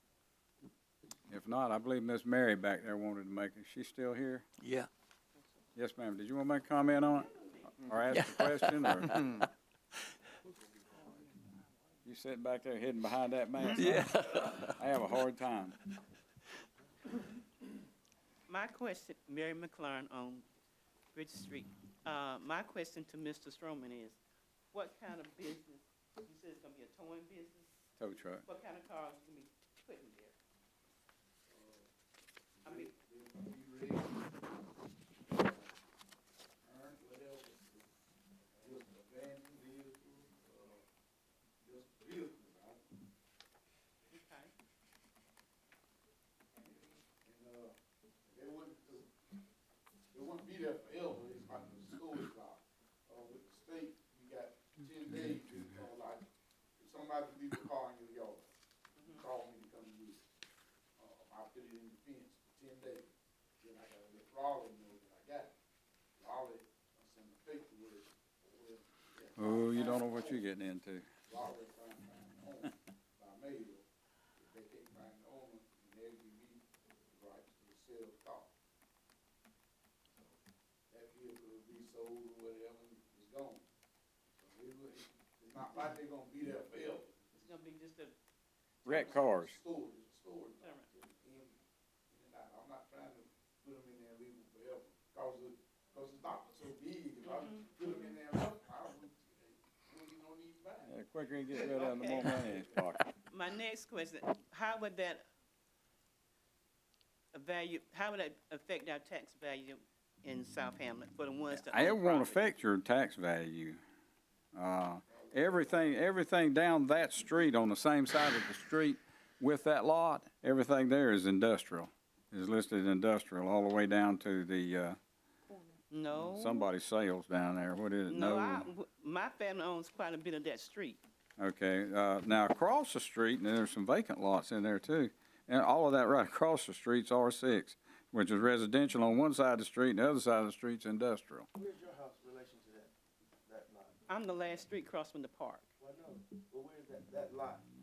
If not, I believe Miss Mary back there wanted to make, is she still here? Yeah. Yes, ma'am. Did you want to make a comment on it? Or ask a question or? You sitting back there hidden behind that mask? Yeah. I have a hard time. My question, Mary McLaren on Bridge Street. Uh, my question to Mr. Stroman is, what kind of business, you said it's gonna be a towing business? Tow truck. What kind of cars you be putting there? I mean, okay, It wouldn't, it wouldn't be there forever, it's like the school job. Uh, with the state, you got ten days, you know, like, if somebody leaves a car in your yard, you call me to come use it. Uh, I put it in the fence for ten days, then I gotta let Raleigh know that I got it. Raleigh, I send the paperwork, or, Oh, you don't know what you're getting into. Raleigh trying to find the owner, by mail, if they can't find the owner, then they give me the rights to sell the car. that vehicle will be sold or whatever, it's gone. So it wa- It's not like they're gonna be there forever. it's gonna be just a, Wreck cars. Storage, storage. all right, I'm not trying to put them in there and leave them forever, cause the, cause the doctor's so big, if I put them in there, I don't, I don't even know these bags. The Uh, quicker he gets rid of them, the more money in his pocket. My next question, how would that value, how would that affect our tax value in South Hamlet for the ones that It won't own property? affect your tax value. Uh, everything, everything down that street, on the same side of the street with that lot, everything there is industrial. Is listed industrial all the way down to the, uh, No. somebody's sales down there. What is it? No, I, w- my family owns quite a bit of that street. Okay, uh, now across the street, and there's some vacant lots in there too. And all of that right across the street's R six, which is residential on one side of the street, and the other side of the street's industrial. Where's your house in relation to that, that lot? I'm the last street across from the park. Well, no, but where's that, that lot?